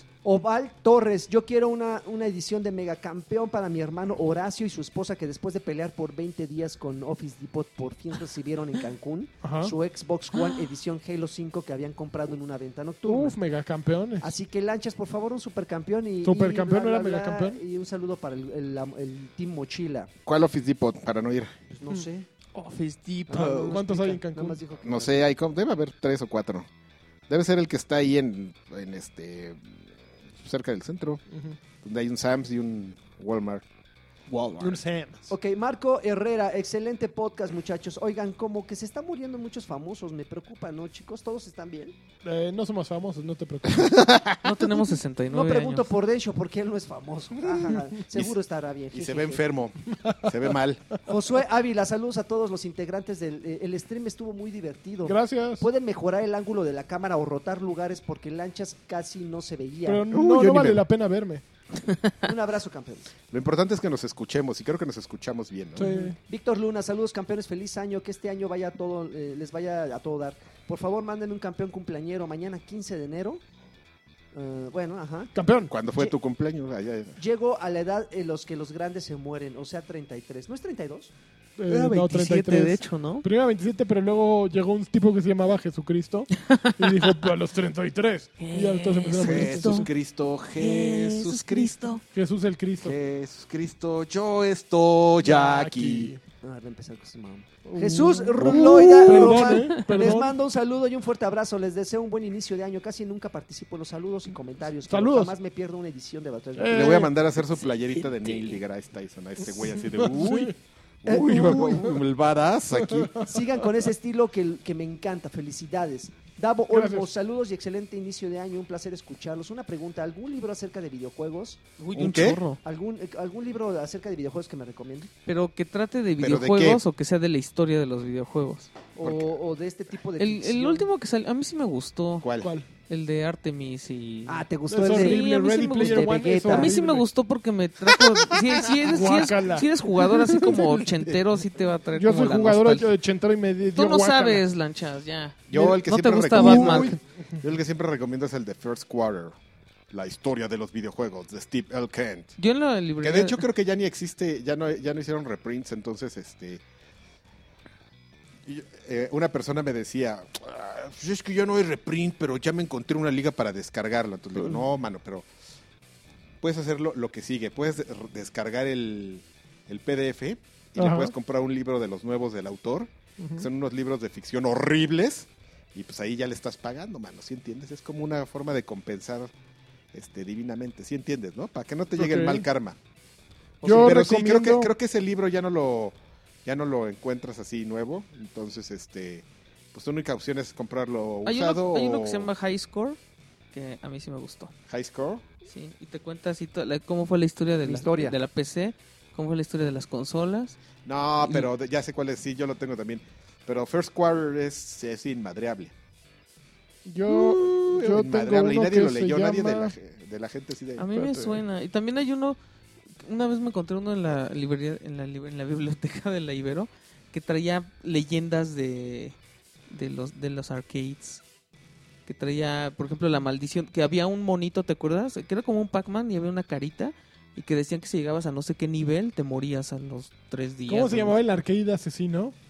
Oval Torres, yo quiero una, una edición de Megacampeón para mi hermano Horacio y su esposa que después de pelear por 20 días con Office Depot por fin recibieron en Cancún Ajá. su Xbox One edición Halo 5 que habían comprado en una venta nocturna. Uf, megacampeones. Así que lanchas, por favor, un supercampeón y... Supercampeón, y bla, ¿no era bla, bla, megacampeón? Y un saludo para el, el- la- el Team Mochila. ¿Cuál Office Depot? Para no ir. Pues no sé. Oh, Office Ah, no, Depot. no ¿Cuántos explica, hay en nada Cancún? más dijo que- No sé, hay como- debe haber tres o cuatro. Debe ser el que está ahí en, en este cerca del centro, Ujú. donde hay un Sam's y un Walmart. Y un Sam's. Ok, Marco Herrera, excelente podcast, muchachos. Oigan, como que se están muriendo muchos famosos, me preocupa, ¿no, chicos? ¿Todos están bien? Eh, no somos famosos, no te preocupes. No tenemos No 69 pregunto años. por Dencho porque él no es famoso. Ajá, seguro estará bien. Y se ve enfermo, se ve mal. Josué Ávila, saludos a todos los integrantes del eh, el stream, estuvo muy divertido. Gracias. Pueden mejorar el ángulo de la cámara o rotar lugares porque lanchas casi no se veía. Pero Uy, no, yo no ni vale me- la pena verme. Un abrazo, campeones. Lo importante es que nos escuchemos y creo que nos escuchamos bien. ¿no? Sí. Víctor Luna, saludos campeones, feliz año, que este año vaya a todo, eh, les vaya a todo dar. Por favor, mándenme un campeón cumpleañero mañana 15 de enero. Eh, bueno, ajá. Campeón. eh, ¿Cuándo fue Sí. tu cumpleaños? eh, Ay, ay. Llego a la edad en los que los grandes se mueren, o sea, 33. ¿No es 32? Eh, Era no, 27, 33. de hecho, ¿no? Primero 27, pero luego llegó un tipo que se llamaba Jesucristo y dijo "Pues, a los 33. Y ya pues, todos empezaron a morir. Jesucristo. Cristo, Jesús el Cristo. Jesús Cristo, yo estoy ya Ah, voy a empezar con su mamá. Jesús Ruloida Uh, Perdón, Román. eh, perdón. Les mando un saludo y un fuerte abrazo. Les deseo un buen inicio de año. Casi nunca participo en los saludos y comentarios. pero Saludos. Jamás me pierdo una edición de Batalla. Eh, Le voy a mandar a hacer su playerita de Neil deGrasse Tyson a este güey así de uy, uy, el badass aquí. Sigan con ese estilo que, que me encanta. Felicidades. Davo Gracias. Olmos, saludos y excelente inicio de año. Un placer escucharlos. Una pregunta, ¿algún libro acerca de videojuegos? Uy, ¿Un un qué? chorro. ¿Algún, eh, algún libro acerca de videojuegos que me recomienden? Pero que trate de ¿Pero de qué? videojuegos o que sea de la historia de los videojuegos. O, Porque- o de este tipo de... El, el ficción. último que salió, a mí sí me gustó. ¿Cuál? ¿Cuál? El de Artemis y... Ah, ¿te gustó Es el de... horrible. Sí, a mí sí Ready me Player gustó. One es Vegeta. A mí sí me horrible. gustó porque me trajo. Si, si eres, si, eres, Guácala. si eres jugador así como ochentero, sí te va a traer. Yo como soy la jugador nostalgia. de ochentero y me dio Tú no guácala. sabes, lanchas, ya. Yo el que no te siempre gusta recomiendo. Batman. Uy. Yo el que siempre recomiendo es el de First Quarter, la historia de los videojuegos de Steve L. Kent. Yo en la Que librería. de hecho creo que ya ni existe, ya no, ya no hicieron reprints, entonces este y- eh, una persona me decía, "Ah, pues es que ya no hay reprint, pero ya me encontré una liga para descargarla. Entonces le digo, no, mano, pero puedes hacerlo lo que sigue, puedes de- descargar el, el PDF y le Ajá. puedes comprar un libro de los nuevos del autor, que Ujú. son unos libros de ficción horribles, y pues ahí ya le estás pagando, mano, ¿sí entiendes? Es como una forma de compensar este divinamente, ¿sí entiendes, no? Para que no te llegue el Ok. mal karma. Yo pero sí, creo que, recomiendo- creo que ese libro ya no lo ya no lo encuentras así nuevo, entonces este pues tu única opción es comprarlo Hay usado uno, hay uno que o se llama High Score, que a mí sí me gustó. High Score. Sí, y te cuenta así to- la- cómo fue la historia de La la, historia. de la PC, cómo fue la historia de las consolas. No, Y- pero de- ya sé cuál es, sí, yo lo tengo también. Pero First Quarter es, es inmadreable. Yo, medio Yo tengo inmadreable y uno nadie que lo se leyó, nadie de llama- la, de la gente así de... A mí me espérate. suena. Y también hay uno, una vez me encontré uno en la librería, en la, lib- en la biblioteca de la Ibero, que traía leyendas de, de los de los arcades. Que traía, por ejemplo, la maldición, que había un monito, ¿te acuerdas? Que era como un Pac-Man y había una carita. Y que decían que si llegabas a no sé qué nivel, te morías a los tres días. ¿Cómo se o- llamaba el arcade asesino?